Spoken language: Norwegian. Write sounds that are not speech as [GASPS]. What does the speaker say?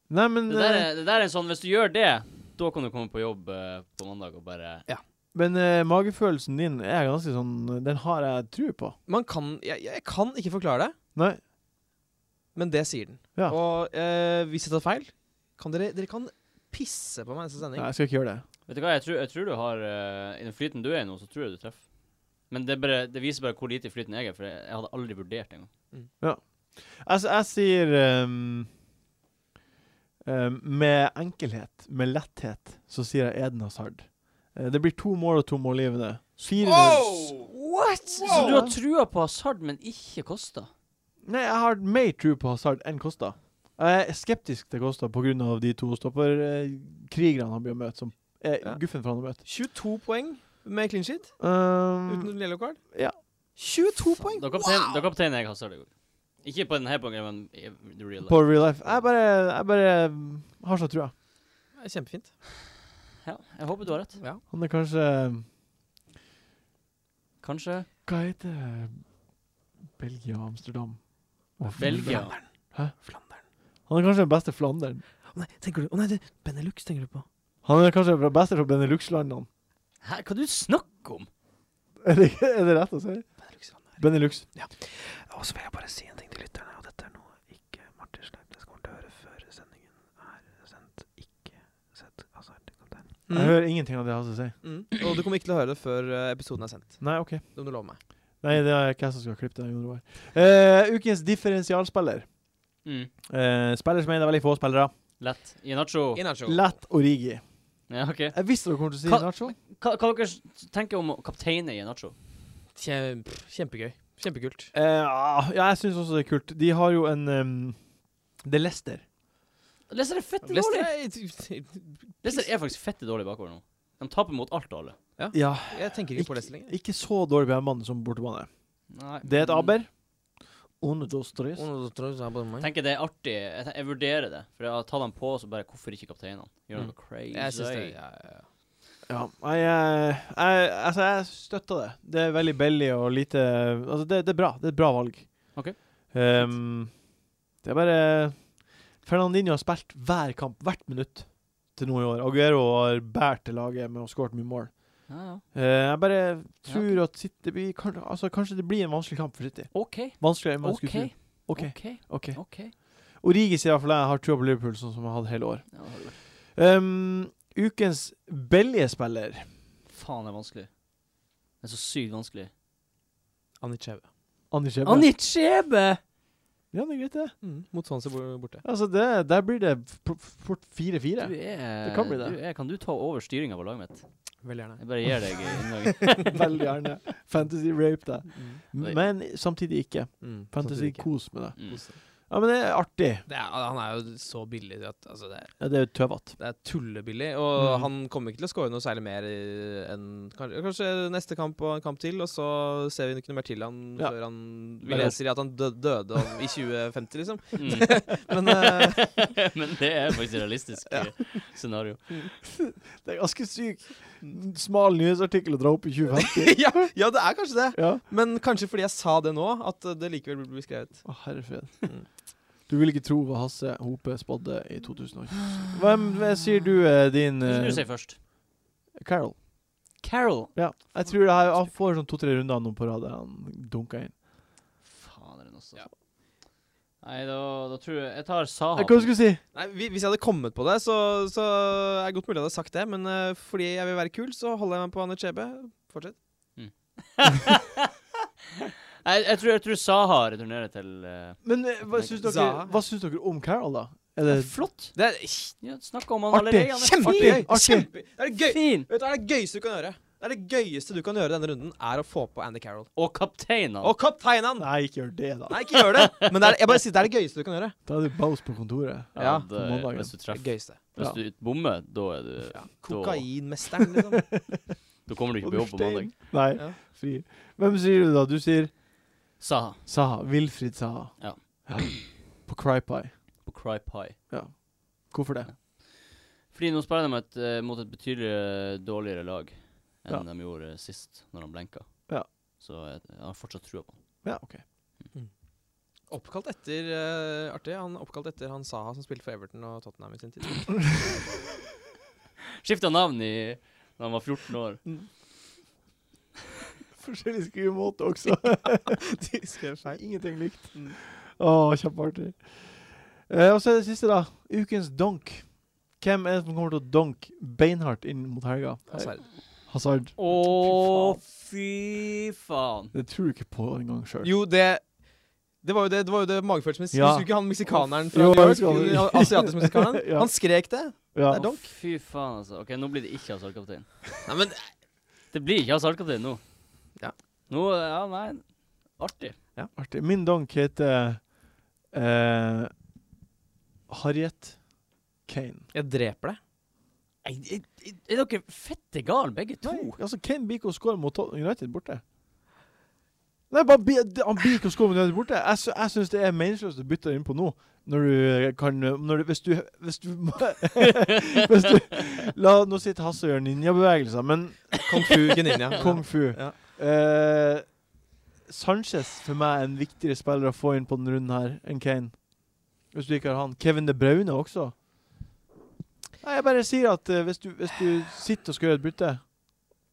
Nei, men, Det der, eh, er, det der er en sånn Hvis du gjør det, da kan du komme på jobb eh, på mandag og bare men eh, magefølelsen din er ganske sånn Den har jeg tru på. Man kan jeg, jeg kan ikke forklare det, Nei. men det sier den. Ja. Og eh, hvis jeg tar feil, kan dere, dere kan pisse på meg neste Nei, sending. jeg skal ikke gjøre det. Vet du hva, jeg tror, jeg tror du har eh, I den flyten du er i nå, så tror jeg du treffer. Men det, er bare, det viser bare hvor lite i flyten jeg er, for jeg, jeg hadde aldri vurdert engang. Altså, Jeg, s- jeg sier ehm, ehm, Med enkelhet, med letthet, så sier jeg Eden Hazard. Eh, det blir to mål og to målgivende. Fire Oh! What?! Så du har trua på Hazard, men ikke Kosta? Nei, jeg har mer tro på Hazard enn Kosta. Jeg er skeptisk til Kosta pga. de to stopperkrigerne han blir å møte, som er Ja. guffen for han å møte. 22 poeng med clean sheet Ehm, uten yellow card. ja. 22 Mm. poeng! Da kaptein- da kapteinen jeg Hazard i går. Ikke på denne poenget, men i the real life. på real life. Jeg bare, jeg bare mm, har så trua. Det er Kjempefint. Ja, jeg håper du har rett. Ja. Han er kanskje Kanskje Hva heter det? Belgia, Amsterdam Å, Belgia. Hæ? Flandern. Han er kanskje den beste flanderen. Å nei, tenker du Å nei, det er Benelux tenker du på. Han er kanskje den beste fra Benelux-landene. Hæ, hva du snakker om? [LAUGHS] Er det, er det rett å si? Benelux. Og så vil jeg bare si en ting til lytterne, og dette er noe ikke Martin Sleipnes kommer til å høre før sendingen er sendt. Ikke sett Hazard-kaptein. Jeg hører ingenting av det jeg har å si. Og du kommer ikke til å høre det før eh, episoden er sendt. Nei, OK. Det må du love meg. Nei, det er ikke jeg som skal klippe det. Jon Roar. Eh, ukens differensialspiller. Mm. Eh, spiller som er en av veldig få spillere. Lett. Inacho. Inacho. Lett Origi. Ja, OK. Jeg visste dere kom til å si Hva- Nacho. Hva, hva dere s- tenker om kapteinen i Inacho? Kjem- pff, Kjempegøy. Kjempekult. Eh, ah, ja, jeg syns også det er kult. De har jo en um, Det er Leicester. Leicester er fette Leicester dårlig. [LAUGHS] er- Leicester er faktisk fette dårlig bakover nå. De taper mot alt og alle. Ja, Jeg tenker ikke på Leicester lenger. ikke så dårlig på hjemmebane som bortebane. Mm. Nei. Det er et aber. Under dos tres. Mm. Jeg tenker det er artig. Jeg, ten- jeg vurderer det. For jeg har tatt dem på, så bare Hvorfor ikke kapteinene? Gjør Mm. noe crazy. Jeg synes det ja, ja, ja. Ja, jeg, eh, jeg, altså, jeg støtter det. Det er veldig billig og lite Altså, det, det er bra. Det er et bra valg. Ok. Ehm, det er bare Fernandinho har spilt hver kamp, hvert minutt, til nå i år. Aguero har båret til laget med å skåret mye mål. Ja, ja. Eh, jeg bare tror at City blir, kan, altså, Kanskje det blir en vanskelig kamp for City. OK. Vanskeligere enn man OK. skulle tro. OK. OK. ok. OK. Origi sier i hvert fall jeg har trua på Liverpool, sånn som jeg har hatt hele år. Ja, det har du. Ehm, ukens billige spiller Faen, det er vanskelig. Det er så sykt vanskelig. Anicheve. Anders Skjebne. Anichebe! Ja, det er greit, det. Mm. Mot Swansea bor- borte. Altså, det, der blir det f- f- fort 4-4. Du er, Det kan bli det. Du er, kan du ta over styringa på laget mitt? Veldig gjerne. Jeg bare gir deg [LAUGHS] innlaget. Veldig gjerne. Fantasy rape deg. Men samtidig ikke. Mm, Fantasy samtidig ikke. kos med det. Mm. Ja, men det er artig. Det er, han er jo så billig at altså, det, er, Ja, det er jo tøvete. det er tullebillig. Og Mm. han kommer ikke til å skåre noe særlig mer i- enn kanskje, kanskje neste kamp og en kamp til, og så ser vi ikke noe mer til han Ja. før han Vi Bare- leser i at han dø- døde om, i 2050, liksom. Mm. Men eh, [LAUGHS] Men det er faktisk et realistisk eh, scenario. [LAUGHS] Det er ganske syk smal nyhetsartikkel å dra opp i [LAUGHS] 2050. [LAUGHS] ja, ja, det er kanskje det. ja. Men kanskje fordi jeg sa det nå, at det likevel blir beskrevet. Å, herre fred. Mm. Du vil ikke tro hva Hasse Hope spådde i 2020. Hvem [GASPS] hva sier du eh, din Hva skal eh, du si først? Carol? Carol. Ja. Jeg tror det her, han får sånn to-tre runder nå på rad der han dunka inn. Fader, også. Nei, da, da tror jeg Jeg tar Saha. Eh, Hva skulle du si? Nei, hvi- Hvis jeg hadde kommet på det, så, så er det godt mulig jeg hadde sagt det. Men eh, fordi jeg vil være kul, så holder jeg meg på Anne Chebe. Fortsett. jeg, jeg, tror, jeg tror Saha returnerer til eh, Men eh, hva syns dere, Zaha. hva syns dere om Carol, da? Er det det er Flott! Det er kj- Ja, Snakka om han Artig. allerede. Han er Kjempegøy. fin. Artig. Kjempe, det er det gøy! Fin! Vet du, hva er det gøyeste du kan gjøre. Det er det gøyeste du kan gjøre denne runden, er å få på Andy Carroll. Og kapteinene. Og kapteinen! han! Nei, ikke gjør det, da. Nei, ikke gjør det! Men det er, jeg bare sier det er det gøyeste du kan gjøre. Da er det Baus på kontoret. Ja, det, på mandagen. hvis du Det treffer gøyeste. Ja. Hvis du bommer, da er du Kokainmesteren, liksom. [LAUGHS] Da kommer du ikke på jobb på mandag. Nei, Ja. fri. Hvem sier du, da? Du sier Saha Saha. Wilfrid Saha. Ja. På Crypie. på Cry Pie. Hvorfor det? Fordi nå spiller de et, eh, mot et betydelig eh, dårligere lag enn Ja. de gjorde sist, når han blenka. Ja. Så jeg, jeg har fortsatt trua på han. Ja, OK. Oppkalt etter eh, Artig. Han er oppkalt etter han Saha som spilte for Everton og Tottenham i sin tid. Skifta navn i da han var 14 år. Forskjellig skrivemåte [LAUGHS] også. De skrev feil. Ingenting likt. Å, kjempeartig. Eh, og så er det siste, da. Ukens donk. Hvem er det som kommer til å donke beinhardt inn mot helga? Hazard. Hazard. Å, fy faen! Det tror du ikke på engang sjøl. Jo, det det var jo det, det, var jo det magefølelsen min. Ja. Skulle ikke han meksikaneren fra Jo, New jeg skal- York, asiatisk-meksikaneren, [LAUGHS] Ja. han skrek det? Ja. Det er Å, donk. fy faen, altså. OK, nå blir det ikke Hazard-kaptein. Nei, men Det blir ikke Hazard-kaptein nå. Ja. Nå, ja, nei Artig. Artig. Min donk heter eh, Harriet Kane. Jeg dreper deg. Nei, Er er dere fette gale, begge to? Nei, altså Kane blir ikke å score mot Tottenham United borte. Nei, bare, bi- d- han blir ikke å score mot United borte. Jeg, sy jeg syns det er meningsløst å bytte inn på nå. Når du eh, kan når du, Hvis du Hvis du, [LAUGHS] hvis du La Nå sitter Hasse og gjør ninjabevegelser, men Kung fu geninja. kung fu Ja. Eh, Sanchez for meg er en viktigere spiller å få inn på denne runden her enn Kane. Hvis du ikke har han. Kevin De Braune også. Nei, jeg bare sier at eh, hvis, du, hvis du sitter og skal gjøre et bytte